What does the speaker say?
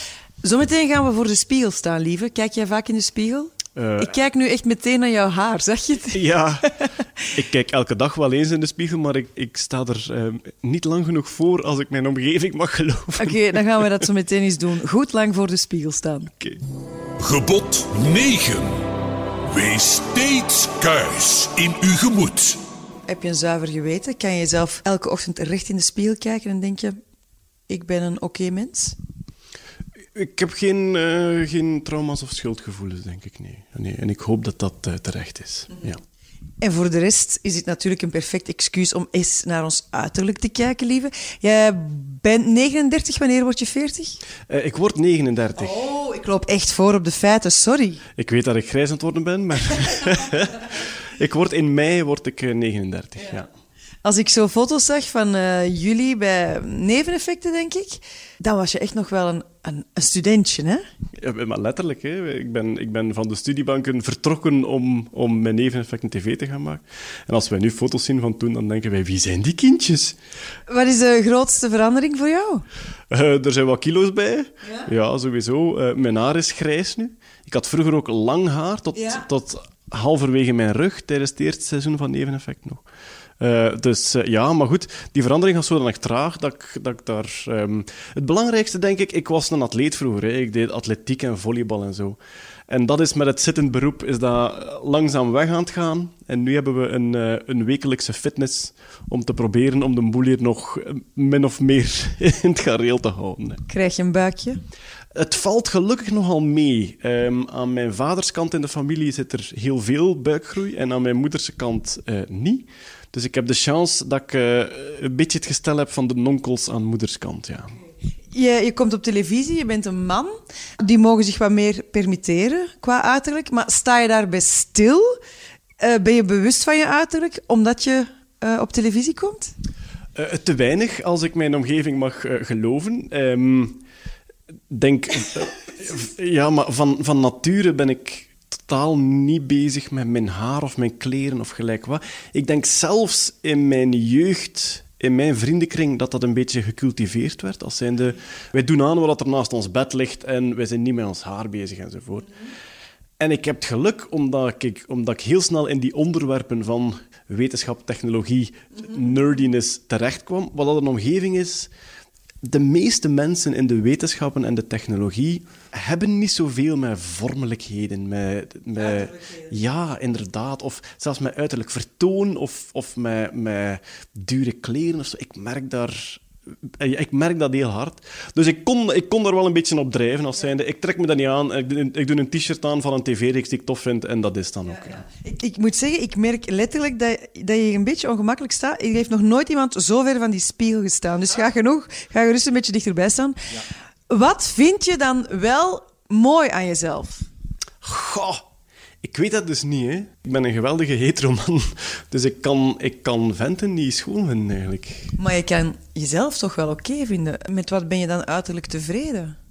Zometeen gaan we voor de spiegel staan, lieve. Kijk jij vaak in de spiegel? Eh. Ik kijk nu echt meteen naar jouw haar, zag je het? ja, ik kijk elke dag wel eens in de spiegel, maar ik, ik sta er ehm, niet lang genoeg voor als ik mijn omgeving mag geloven. Oké, dan gaan we dat zo meteen eens doen. Goed lang voor de spiegel staan. Oké. Gebod 9. Wees steeds kuis in uw gemoed. Heb je een zuiver geweten? Kan je jezelf elke ochtend recht in de spiegel kijken en denk je... Ik ben een oké mens? Ik heb geen, eh, geen trauma's of schuldgevoelens, denk ik, nee. nee. En ik hoop dat dat eh, terecht is, ja. En voor de rest is het natuurlijk een perfect excuus om eens naar ons uiterlijk te kijken, lieve. Jij bent 39, wanneer word je 40? Eh, ik word 39. Oh, ik loop echt voor op de feiten, sorry. Ik weet dat ik grijs aan het worden ben, maar... ik word, in mei word ik eh, 39, ja. Als ik zo foto's zag van eh, jullie bij neveneffecten, denk ik, dan was je echt nog wel een, een, een studentje, hè? Ja, Maar letterlijk, hè. Ik, ben, ik ben van de studiebanken vertrokken om, om mijn neveneffecten tv te gaan maken. En als wij nu foto's zien van toen, dan denken wij, wie zijn die kindjes? Wat is de grootste verandering voor jou? Eh, er zijn wat kilo's bij. Ja, sowieso. Eh, mijn haar is grijs nu. Ik had vroeger ook lang haar, tot, Ja. tot halverwege mijn rug, tijdens het eerste seizoen van Neveneffect nog. Eh, dus eh, ja, maar goed, die verandering gaat zodanig traag dat ik, dat ik daar... ehm, het belangrijkste, denk ik, ik was een atleet vroeger. Hè. Ik deed atletiek en volleybal en zo. En dat is met het zittend beroep, is dat eh, langzaam weg aan het gaan. En nu hebben we een, eh, een wekelijkse fitness om te proberen om de boel hier nog eh, min of meer in het gareel te houden. hè. Krijg je een buikje? Het valt gelukkig nogal mee. Ehm, aan mijn vaders kant in de familie zit er heel veel buikgroei en aan mijn moeders kant eh, niet. Dus ik heb de chance dat ik eh, een beetje het gestel heb van de nonkels aan moederskant. Ja. Je, je komt op televisie, je bent een man. Die mogen zich wat meer permitteren qua uiterlijk. Maar sta je daarbij stil? Eh, ben je bewust van je uiterlijk omdat je eh, op televisie komt? Eh, te weinig, als ik mijn omgeving mag eh, geloven. Ehm, denk... ja, maar van, van nature ben ik totaal niet bezig met mijn haar of mijn kleren of gelijk wat. Ik denk zelfs in mijn jeugd, in mijn vriendenkring, dat dat een beetje gecultiveerd werd. Als zijnde, wij doen aan wat er naast ons bed ligt en wij zijn niet met ons haar bezig enzovoort. En ik heb het geluk omdat ik, omdat ik heel snel in die onderwerpen van wetenschap, technologie, nerdiness terechtkwam. Wat dat een omgeving is. De meeste mensen in de wetenschappen en de technologie hebben niet zoveel met vormelijkheden. Met, met, ja, inderdaad. Of zelfs met uiterlijk vertoon of, of met, met dure kleren. Of zo. Ik merk daar en Ik merk dat heel hard. Dus ik kon, ik kon daar wel een beetje op drijven als zijnde. Ik trek me dat niet aan. Ik, doe- ik doe een t-shirt aan van een tv-reeks die ik tof vind. En dat is dan ook. Ja. Ik, ik moet zeggen, ik merk letterlijk dat, dat je hier een beetje ongemakkelijk staat. Er heeft nog nooit iemand zo ver van die spiegel gestaan. Dus ga genoeg, ga gerust een beetje dichterbij staan. Wat vind je dan wel mooi aan jezelf? Goh, ik weet dat dus niet, hè. Ik ben een geweldige heteroman. Dus ik kan, ik kan venten die schoon vinden, eigenlijk. Maar je kan jezelf toch wel oké vinden. Met wat ben je dan uiterlijk tevreden?